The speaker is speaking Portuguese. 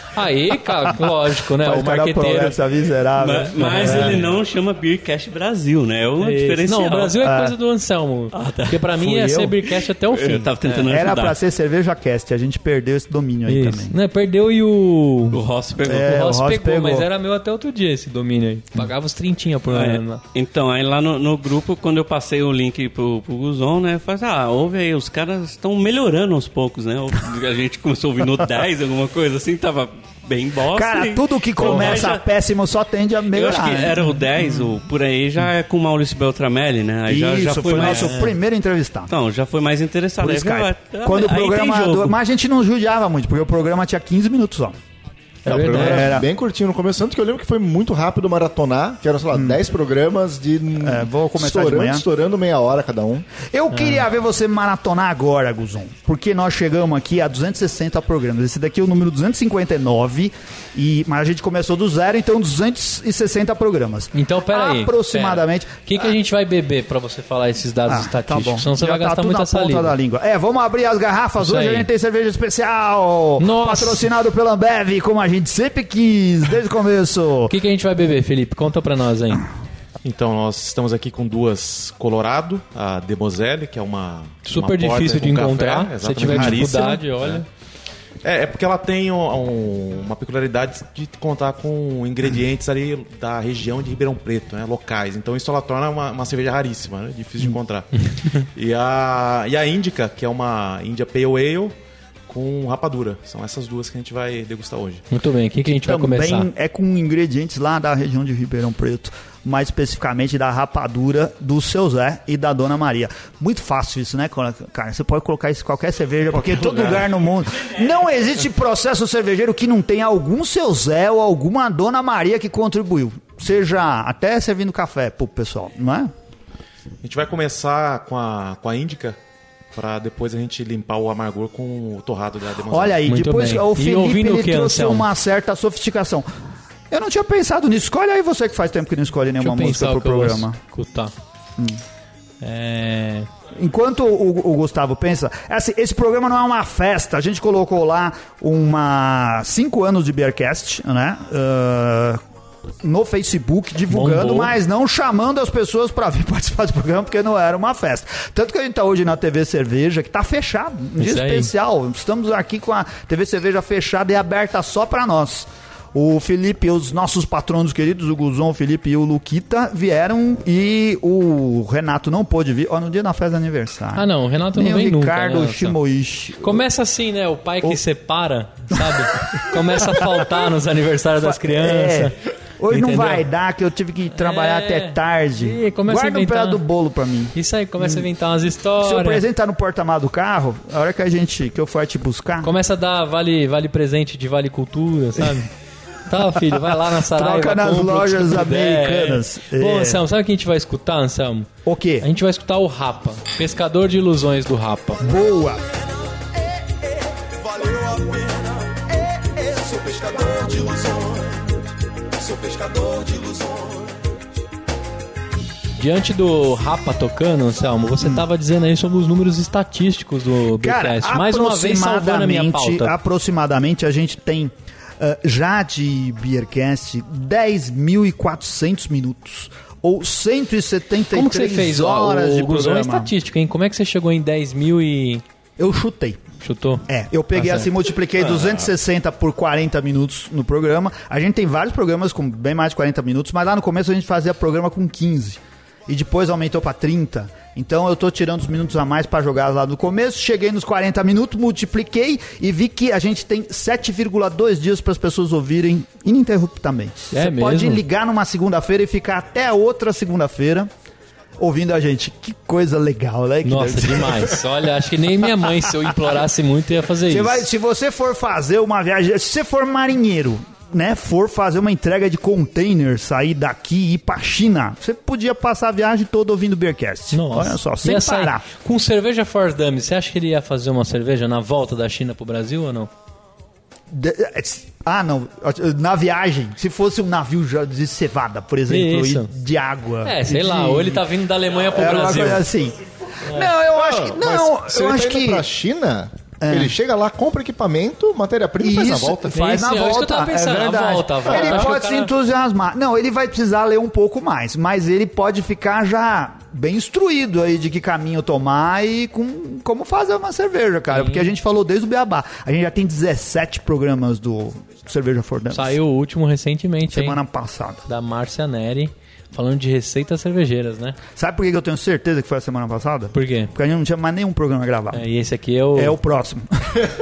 Aí, cara, lógico, né? Faz o cada é marqueteiro. promessa miserável. Mas, mas né? ele não chama Beercast Brasil, né? É uma Isso. diferença. Não, o Brasil é coisa do Anselmo. Ah, tá. Porque pra mim Fui é ser eu. Beercast até o fim. Eu tava tentando Era ajudar. pra ser cerveja cast, a gente perdeu esse domínio aí Isso. também. Né, perdeu e o. O Ross pegou. É, o Ross, o Ross pegou, pegou. mas era meu até outro dia esse domínio aí. Pagava os trintinha por Ah, é. ano. né? lá. Então, aí lá no, no grupo, quando eu passei o link pro, pro Guzon, né? Eu falei, ah, ouve aí, os caras estão melhorando aos poucos, né? O- A gente começou a ouvir no 10, alguma coisa assim, tava bem bosta. Cara, e- tudo que Pô, começa mas já- péssimo só tende a Eu melhorar. acho que né? era o 10, o, por aí já é com o Maurício Beltramelli, né? Aí já, Isso, já foi, foi mais. nosso primeiro entrevistado. Então, já foi mais interessado. Por Aí, Skype. vai- Quando o aí tem programador. jogo. Mas a gente não judiava muito, porque o programa tinha 15 minutos só. É o programa verdade. era, Era. bem curtinho no começo, tanto que eu lembro que foi muito rápido maratonar, que eram, sei lá, 10 programas de. Hum. É, vou começar de estourando, manhã. estourando meia hora cada um. Eu queria ver você maratonar agora, Guzon. Porque nós chegamos aqui a 260 programas. Esse daqui é o número 259. E, mas a gente começou do zero, então 260 programas. Então, peraí. Aproximadamente. O que, que a gente vai beber pra você falar esses dados Ah, estatísticos? tá bom. Senão você Já vai tá gastar tudo muita na ponta da saliva. língua. É, vamos abrir as garrafas. Isso Hoje aí. a gente tem cerveja especial. Nossa. Patrocinado pela Ambev, como a gente sempre quis, desde o começo. O que, que a gente vai beber, Felipe? Conta pra nós aí. Então, nós estamos aqui com duas Colorado, a Demoselle, que é uma. Super uma porta difícil de com café, encontrar. se exatamente, tiver raríssima. dificuldade, olha. É, é porque ela tem um- um- uma peculiaridade de contar com ingredientes ali da região de Ribeirão Preto, né, locais. Então isso ela torna uma, uma cerveja raríssima, né, difícil de Hum. encontrar. e a e a Índica, que é uma Índia Pale Ale com rapadura. São essas duas que a gente vai degustar hoje. Muito bem, o que, que a gente vai começar? Também é com ingredientes lá da região de Ribeirão Preto, mais especificamente da rapadura do seu Zé e da Dona Maria. Muito fácil isso, né, cara? Cara, Você pode colocar isso em qualquer cerveja, porque em todo lugar. no mundo. Não existe processo cervejeiro que não tenha algum seu Zé ou alguma Dona Maria que contribuiu. Seja até servindo café pro pessoal, não é? A gente vai começar com a com a Índica para depois a gente limpar o amargor com o torrado da Demoselle. Olha aí, é. Muito depois bem. o E Felipe ouvindo o ele que, trouxe Anselmo? uma certa sofisticação. Eu não tinha pensado nisso. Escolhe aí você que faz tempo que não escolhe Deixa nenhuma eu pensar música pro o que eu programa. Hum. vou escutar. É... Enquanto o, o Gustavo pensa, assim, esse programa não é uma festa. A gente colocou lá uma cinco anos de Beercast, né? Ah, no Facebook, divulgando, Bombou. mas não chamando as pessoas para vir participar do programa, porque não era uma festa. Tanto que a gente tá hoje na TV Cerveja, que tá fechado, um dia Isso aí. especial. Estamos aqui com a TV Cerveja fechada e aberta só para nós. O Felipe, e os nossos patronos queridos, o Guzon, o Felipe e o Luquita vieram e o Renato não pôde vir. Ó, no dia da festa de aniversário. Ah, não, o Renato Nem não vem o nunca. Ricardo né, Shimoishi. Começa assim, né? O pai que separa, sabe? Começa a faltar nos aniversários das crianças. É, hoje Entendeu? não vai dar, que eu tive que trabalhar É. até tarde. Ih, começa a Guarda um inventar. pedaço do bolo pra mim. Isso aí, começa a inventar umas Se o histórias. Hum. presente tá no porta-malas do carro, a hora que a gente, que eu for te buscar, Começa a dar vale, vale presente de vale cultura, sabe? tá, filho, vai lá na Saraiva. Troca nas compra o que lojas você puder. americanas. É. Bom, É. Anselmo, sabe o que a gente vai escutar, Anselmo? o quê? A gente vai escutar o Rapa, Pescador de Ilusões do Rapa. Boa! Valeu a pena, é, é, sou pescador de ilusões, sou pescador de ilusões. Diante do Rapa tocando, Anselmo, você tava dizendo aí sobre os números estatísticos do Hum. Cara, Beercast. Mais uma vez salvando a minha aproximadamente- pauta. Aproximadamente a gente tem ah, já de Beercast 10.400 minutos. Ou 173 Como que você fez? Ó, horas o de Guzão é programa. estatístico, hein? Como é que você chegou em 10 mil e... Eu chutei. Chutou? É, eu peguei Tá certo. assim, multipliquei 260 por 40 minutos no programa. A gente tem vários programas com bem mais de 40 minutos, mas lá no começo a gente fazia programa com 15. E depois aumentou pra 30. Então eu tô tirando os minutos a mais pra jogar lá no começo. Cheguei nos 40 minutos, multipliquei e vi que a gente tem 7,2 dias para as pessoas ouvirem ininterruptamente. É Você pode mesmo? ligar numa segunda-feira e ficar até outra segunda-feira ouvindo a gente. Que coisa legal, né? Que Nossa, deve- demais. Olha, acho que nem minha mãe, se eu implorasse muito, ia fazer Você isso. vai, se você for fazer uma viagem, se você for marinheiro, né, for fazer uma entrega de container, sair daqui e ir pra China, você podia passar a viagem toda ouvindo Beercast. Nossa. Olha só, sem Ia sair parar. Com cerveja Force Dummy, você acha que ele ia fazer uma cerveja na volta da China pro Brasil ou não? De- Ah, não. Na viagem, se fosse um navio já de cevada, por exemplo, Isso. e de água. É, sei de- lá, ou ele tá vindo da Alemanha pro Era uma Brasil. É. coisa assim. Não, eu acho que. Não, Ah, Mas se eu ele acho tá indo que. pra China, É. ele chega lá, compra equipamento, matéria-prima e faz a volta. Faz Isso, é na isso que eu volta. tava pensando, a é verdade. volta, a volta. Ele Acho que o pode cara- se entusiasmar. Não, ele vai precisar ler um pouco mais, mas ele pode ficar já bem instruído aí de que caminho tomar e com, como fazer uma cerveja, cara. Porque a gente falou desde o Beabá. A gente já tem 17 programas do Cerveja Fordance. Saiu o último recentemente, hein? semana passada. Da Márcia Neri, falando de receitas cervejeiras, né? Sabe por que que eu tenho certeza que foi a semana passada? Por quê? Porque a gente não tinha mais nenhum programa gravado. É, e esse aqui é o... É o próximo.